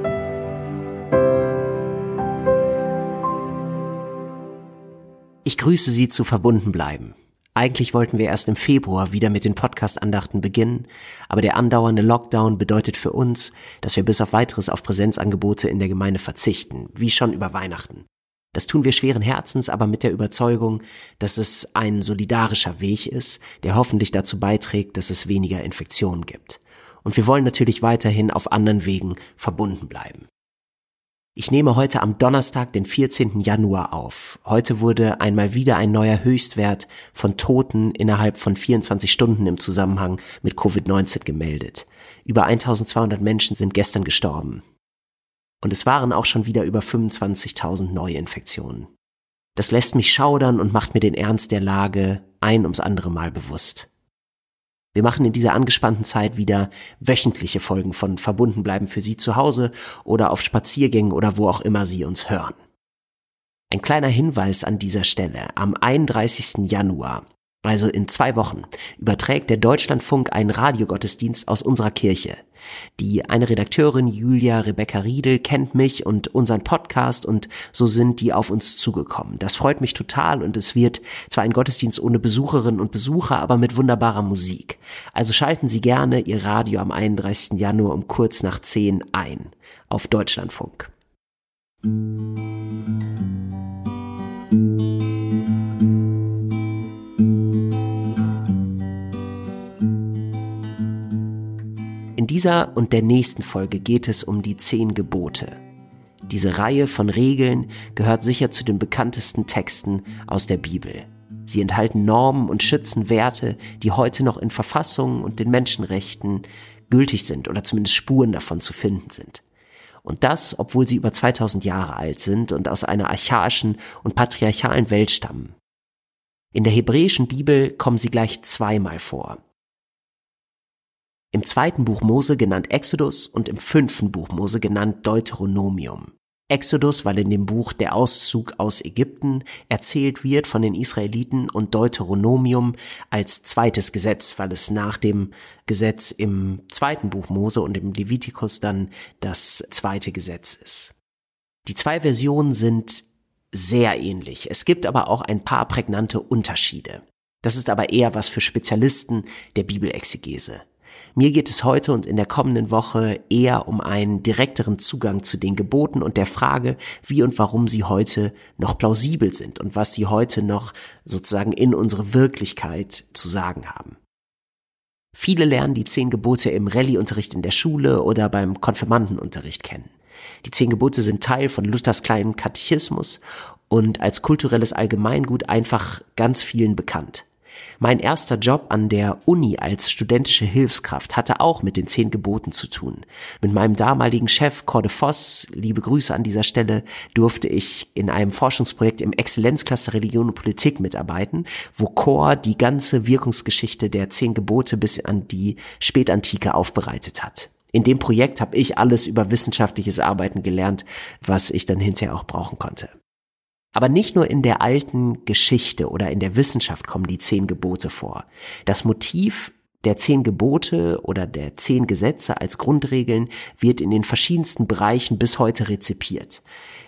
Ich grüße Sie zu Verbunden bleiben. Eigentlich wollten wir erst im Februar wieder mit den Podcast-Andachten beginnen, aber der andauernde Lockdown bedeutet für uns, dass wir bis auf weiteres auf Präsenzangebote in der Gemeinde verzichten, wie schon über Weihnachten. Das tun wir schweren Herzens, aber mit der Überzeugung, dass es ein solidarischer Weg ist, der hoffentlich dazu beiträgt, dass es weniger Infektionen gibt. Und wir wollen natürlich weiterhin auf anderen Wegen verbunden bleiben. Ich nehme heute am Donnerstag, den 14. Januar auf. Heute wurde einmal wieder ein neuer Höchstwert von Toten innerhalb von 24 Stunden im Zusammenhang mit Covid-19 gemeldet. Über 1200 Menschen sind gestern gestorben und es waren auch schon wieder über 25.000 Neuinfektionen. Das lässt mich schaudern und macht mir den Ernst der Lage ein ums andere Mal bewusst. Wir machen in dieser angespannten Zeit wieder wöchentliche Folgen von Verbunden bleiben für Sie zu Hause oder auf Spaziergängen oder wo auch immer Sie uns hören. Ein kleiner Hinweis an dieser Stelle. Am 31. Januar, also in zwei Wochen, überträgt der Deutschlandfunk einen Radiogottesdienst aus unserer Kirche. Die eine Redakteurin Julia Rebecca Riedel kennt mich und unseren Podcast und so sind die auf uns zugekommen. Das freut mich total und es wird zwar ein Gottesdienst ohne Besucherinnen und Besucher, aber mit wunderbarer Musik. Also schalten Sie gerne Ihr Radio am 31. Januar um kurz nach 10 ein auf Deutschlandfunk. In dieser und der nächsten Folge geht es um die zehn Gebote. Diese Reihe von Regeln gehört sicher zu den bekanntesten Texten aus der Bibel. Sie enthalten Normen und schützen Werte, die heute noch in Verfassungen und den Menschenrechten gültig sind oder zumindest Spuren davon zu finden sind. Und das, obwohl sie über 2000 Jahre alt sind und aus einer archaischen und patriarchalen Welt stammen. In der hebräischen Bibel kommen sie gleich zweimal vor. Im zweiten Buch Mose genannt Exodus und im fünften Buch Mose genannt Deuteronomium. Exodus, weil in dem Buch der Auszug aus Ägypten erzählt wird von den Israeliten und Deuteronomium als zweites Gesetz, weil es nach dem Gesetz im zweiten Buch Mose und im Levitikus dann das zweite Gesetz ist. Die zwei Versionen sind sehr ähnlich. Es gibt aber auch ein paar prägnante Unterschiede. Das ist aber eher was für Spezialisten der Bibelexegese. Mir geht es heute und in der kommenden Woche eher um einen direkteren Zugang zu den Geboten und der Frage, wie und warum sie heute noch plausibel sind und was sie heute noch sozusagen in unsere Wirklichkeit zu sagen haben. Viele lernen die zehn Gebote im Rallyeunterricht in der Schule oder beim Konfirmandenunterricht kennen. Die zehn Gebote sind Teil von Luthers kleinen Katechismus und als kulturelles Allgemeingut einfach ganz vielen bekannt. Mein erster Job an der Uni als studentische Hilfskraft hatte auch mit den zehn Geboten zu tun. Mit meinem damaligen Chef Corde Voss, liebe Grüße an dieser Stelle, durfte ich in einem Forschungsprojekt im Exzellenzcluster Religion und Politik mitarbeiten, wo Core die ganze Wirkungsgeschichte der zehn Gebote bis an die Spätantike aufbereitet hat. In dem Projekt habe ich alles über wissenschaftliches Arbeiten gelernt, was ich dann hinterher auch brauchen konnte. Aber nicht nur in der alten Geschichte oder in der Wissenschaft kommen die zehn Gebote vor. Das Motiv der zehn Gebote oder der zehn Gesetze als Grundregeln wird in den verschiedensten Bereichen bis heute rezipiert.